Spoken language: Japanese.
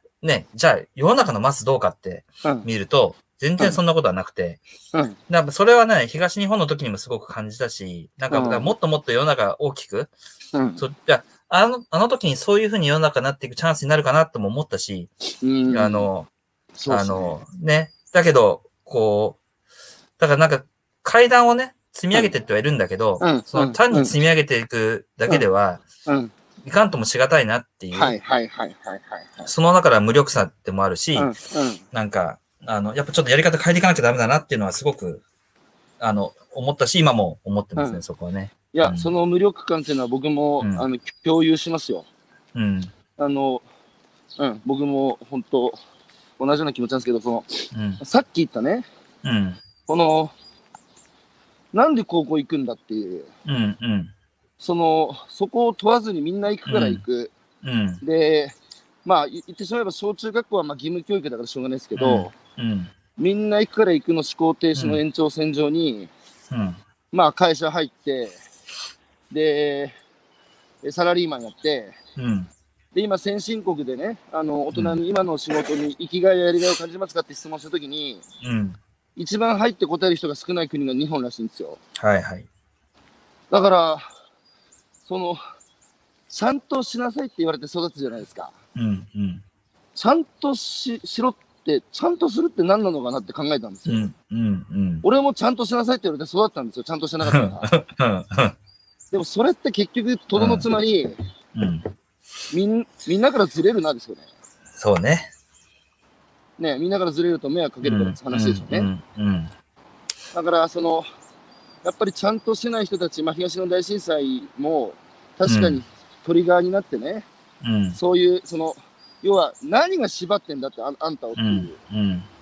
ね、じゃあ、世の中のマスどうかってうん、うん、見ると、全然そんなことはなくて、うん、なんかそれはね、東日本の時にもすごく感じたし、なんかうんだからもっともっと世の中が大きく、うん。そいやあのあの時にそういうふうに世の中になっていくチャンスになるかなとも思ったし、うんあ、の、そうであすね、の、ね、だけど、こう、だからなんか階段をね、積み上げてってはいるんだけど、うんその単に積み上げていくだけでは、うん、いかんともしがたいなっていう、はいはいはいはいはい。その中から無力さでもあるし、うんうんなんか、あの、やっぱちょっとやり方変えていかなきゃダメだなっていうのはすごく、あの、思ったし、今も思ってますね、うんそこはね。いや、うんその無力感っていうのは僕も、うんあの共有しますよ。うん。あの、うん、僕も本当、同じような気持ちなんですけど、その、うん。さっき言ったね、うん。この、なんで高校行くんだっていう、うん。うん。その、そこを問わずにみんな行くから行く。うん。で、まあ、い言ってしまえば小中学校はまあ義務教育だからしょうがないですけど、うん。みんな行くから行くの思考停止の延長線上に、うん。まあ会社入って、で、サラリーマンやって、うん。で、今先進国でね、あの、大人に今の仕事に生きがいややりがいを感じますかって質問したときに、うん。一番入って答える人が少ない国が日本らしいんですよ。はいはい。だから、その、ちゃんとしなさいって言われて育つじゃないですか。うん。うん。ちゃんとししろって、ちゃんとするって何なのかなって考えたんですうよ。ん。うん。うん。俺もちゃんとしなさいって言われて育ったんですよ。ちゃんとしてなかった から。でもそれって結局、とどのつまり、うん。みんみんなからずれるなですよね。そうね。ねみんなからずれると迷惑かけるからって話ですよね。うん。うん。だから、その、やっぱりちゃんとしてない人たち、まあ、東日本大震災も、確かうんにトリガーになってね、うん。そういう、その、要は何が縛ってんだってあんあんたをってういう、ん。うん。